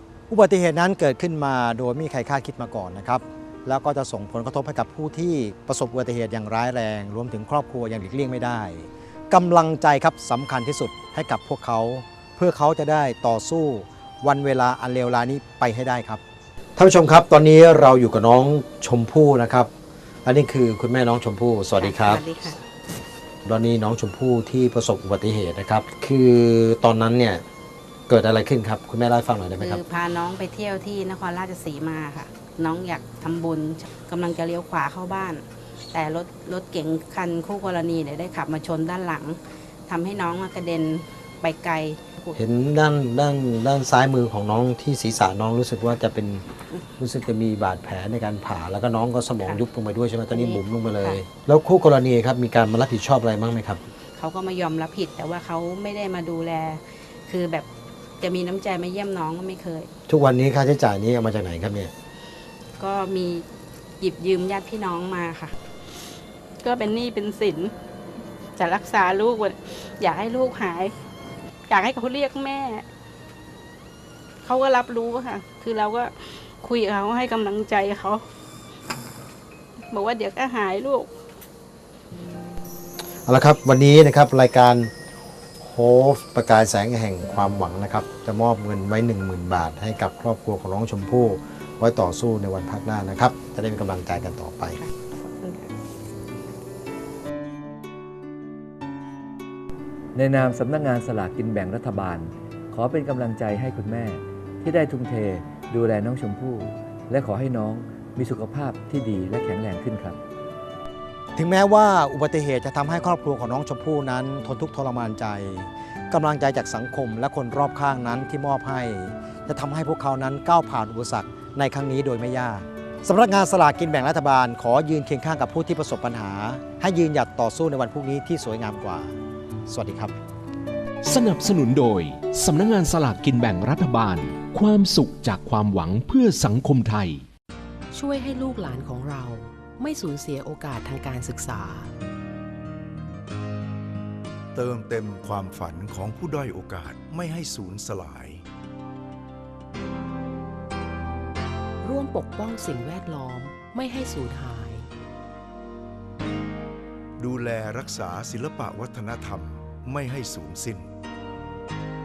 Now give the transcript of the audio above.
อุบัติเหตุนั้นเกิดขึ้นมาโดยไม่มีใครคาดคิดมาก่อนนะครับ แล้วก็จะส่งผลกระทบให้กับผู้ที่ประสบอุบัติเหตุอย่างร้ายแรง รวมถึงครอบครัวอย่างหลีกเลี่ยงไม่ได้กำลังใจครับสำคัญที่สุดให้กับพวกเขา เพื่อเขาจะได้ต่อสู้วันเวลาอันเลวร้ายนี้ไปให้ได้ครับ ท่านผู้ชมครับ ตอนนี้เราอยู่กับน้องชมพู่นะครับ อันนี้คือคุณแม่น้องชมพู่ สวัสดีครับ สวัสดีค่ะ ตอนนี้น้องชมพู่ที่ประสบอุบัติเหตุนะครับ คือตอนนั้นเนี่ยเกิดอะไรขึ้นครับ คุณแม่เล่าให้ฟังหน่อยได้ไหมคืครับอพาน้องไปเที่ยวที่นครราชสีมาค่ะ น้องอยากทำบุญกำลังจะเลี้ยวขวาเข้าบ้าน แต่รถรถเก๋งคันคู่กรณีเนี่ยได้ขับมาชนด้านหลังทำให้น้องกระเด็น ไปไกล เห็นด้านด้านด้านซ้ายมือของน้องที่ศีรษะน้องรู้สึกว่าจะเป็นรู้สึกจะมีบาดแผลในการผ่า แล้วก็น้องก็สมองยุบลงไปด้วยใช่ไหมตอนนี้บุ๋มลงไปเลย แล้วคู่กรณีครับมีการมารับผิดชอบอะไรบ้างไหมครับเขาก็ไม่ยอมรับผิดแต่ว่าเขาไม่ได้มาดูแล คือแบบจะมีน้ำใจมาเยี่ยมน้องก็ไม่เคย ทุกวันนี้ค่าใช้จ่ายนี้เอามาจากไหนครับเนี่ยก็มีหยิบยืมญาติพี่น้องมาค่ะ ก็เป็นหนี้เป็นสินจะรักษาลูกอะอยากให้ลูกหาย อยากให้เขาเรียกแม่ เขาก็รับรู้ค่ะ คือเราก็คุยกับเขาให้กำลังใจเขา บอกว่าเดี๋ยวก็หายลูก เอาละครับ วันนี้นะครับรายการโฮฟประกายแสงแห่งความหวังนะครับ จะมอบเงินไว้ 10,000 บาท ให้กับครอบครัวของน้องชมพู่ไว้ต่อสู้ในวันพักหน้านะครับ จะได้มีกำลังใจกันต่อไป ในนามสำนักงงานสลากกินแบ่งรัฐบาล ขอเป็นกำลังใจให้คุณแม่ ที่ได้ทุ่มเทดูแลน้องชมพู่ และขอให้น้องมีสุขภาพที่ดีและแข็งแรงขึ้นครับ ถึงแม้ว่าอุบัติเหตุจะทำให้ครอบครัวของน้องชมพู่นั้น ทนทุกข์ทรมานใจกำลังใจจากสังคมและคนรอบข้างนั้นที่มอบให้ จะทำให้พวกเขานั้นก้าวผ่านอุปสรรคในครั้งนี้โดยไม่ยากสำนักงานสลากกินแบ่งรัฐบาล ขอยืนเคียงข้างกับผู้ที่ประสบปัญหา ให้ยืนหยัดต่อสู้ในวันพรุ่งนี้ที่สวยงามกว่า สวัสดีครับ สนับสนุนโดย สำนักงงานสลากกินแบ่งรัฐบาล ความสุขจากความหวังเพื่อสังคมไทย ช่วยให้ลูกหลานของเราไม่สูญเสียโอกาสทางการศึกษา เติมเต็มความฝันของผู้ด้อยโอกาสไม่ให้สูญสลาย ร่วมปกป้องสิ่งแวดล้อมไม่ให้สูญหาย ดูแลรักษาศิลปะวัฒนธรรม ไม่ให้สูญสิ้น